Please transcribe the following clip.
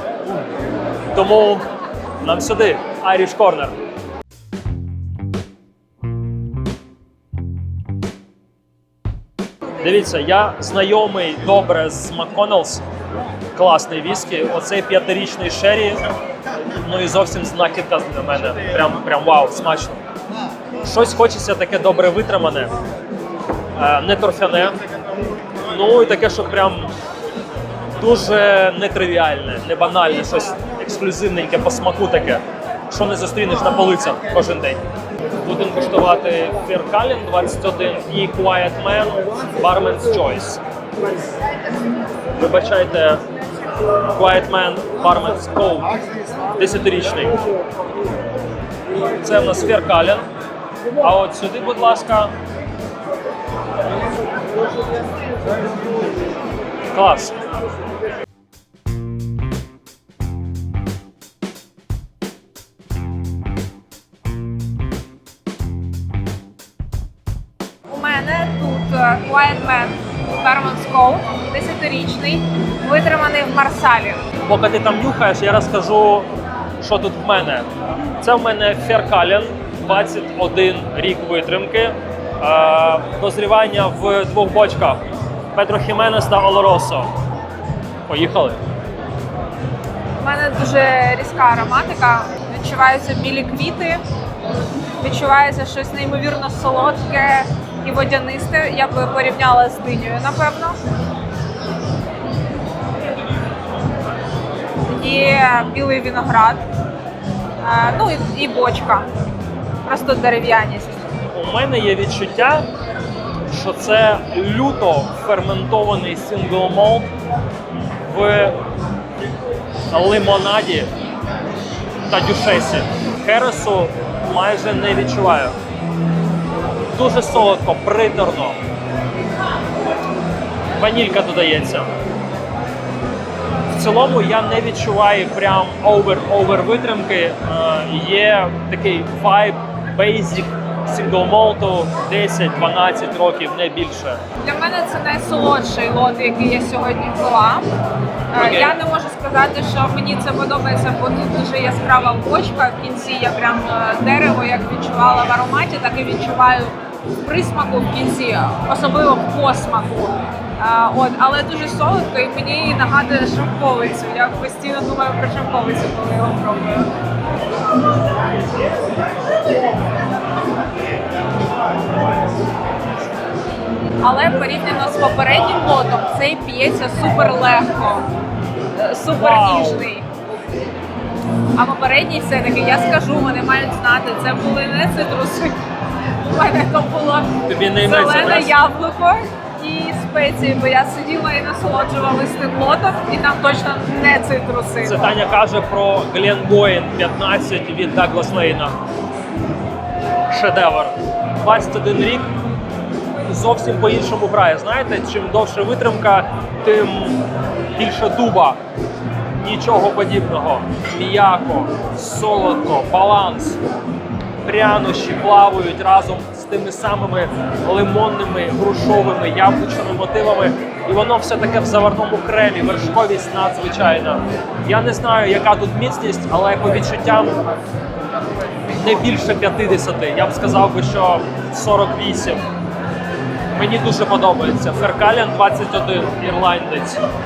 Тому нам сюди, Irish Corner. Дивіться, я знайомий добре з McConnell's. Класний віскі. Оцей п'ятирічний шері. Ну і зовсім знахідка для мене. Прям, прям вау, смачно. Щось хочеться таке добре витримане, е, не торфяне. Ну і таке, що прям дуже нетривіальне, не банальне, щось ексклюзивненьке по смаку таке, що не зустрінеш на полицях кожен день. Будемо куштувати Фіркалін 21 і Quiet Man Barman's Choice. Вибачайте, Quiet Man Barman's Code 10-річний. Це в нас Фіркалін. А от сюди, будь ласка, Клас. у мене тут е, Quiet Man Barman's Cove, 10-річний, витриманий в Марсалі. Поки ти там нюхаєш, я розкажу, що тут в мене. Це в мене Феркален, 21 рік витримки. Е, Дозрівання в двох бочках. Петро Хіменес та Олоросо. Поїхали. У мене дуже різка ароматика. Відчуваються білі квіти, відчувається щось неймовірно солодке і водянисте. Я би порівняла з динею, напевно. Є білий виноград, е, ну і, і бочка. Просто дерев'яність. У мене є відчуття, що це люто ферментований сингл молт в лимонаді та дюшесі. Хересу майже не відчуваю. Дуже солодко, приторно. Ванілька додається. В в цілому я не відчуваю прям овер-овер витримки. Е, Є такий вайб, basic single молту 10-12 років, не більше. Для мене це найсолодший лот, який я сьогодні пила. Е, Окей. Я не можу сказати, що мені це подобається, бо тут дуже яскрава бочка. В кінці я прям е, дерево як відчувала в ароматі, так і відчуваю в присмаку в кінці, особливо в посмаку. Е, От, але дуже солодко і мені нагадує шовковицю. Я постійно думаю про шовковицю, коли його пробую. Але порівняно з попереднім лотом, цей п'ється супер легко, е, супер ніжний. А попередній все-таки, я скажу, вони мають знати, це були не цитруси. У мене то було Тобі не зелене яблуко і спеції, бо я сиділа і насолоджувалась тим лотом, і там точно не цитруси. Це Таня каже про Glengoyne 15 від Douglas Lane. Шедевр. 21 рік зовсім по-іншому грає. Знаєте, чим довше витримка, тим більше дуба. Нічого подібного. М'яко, солодко, баланс. Прянощі плавають разом з тими самими лимонними, грушовими, яблучними мотивами. І воно все таке в заварному кремі, вершковість надзвичайна. Я не знаю, яка тут міцність, але по відчуттям не більше 50. Я б сказав би, що 48. Мені дуже подобається. Феркаліан 21, ірландець.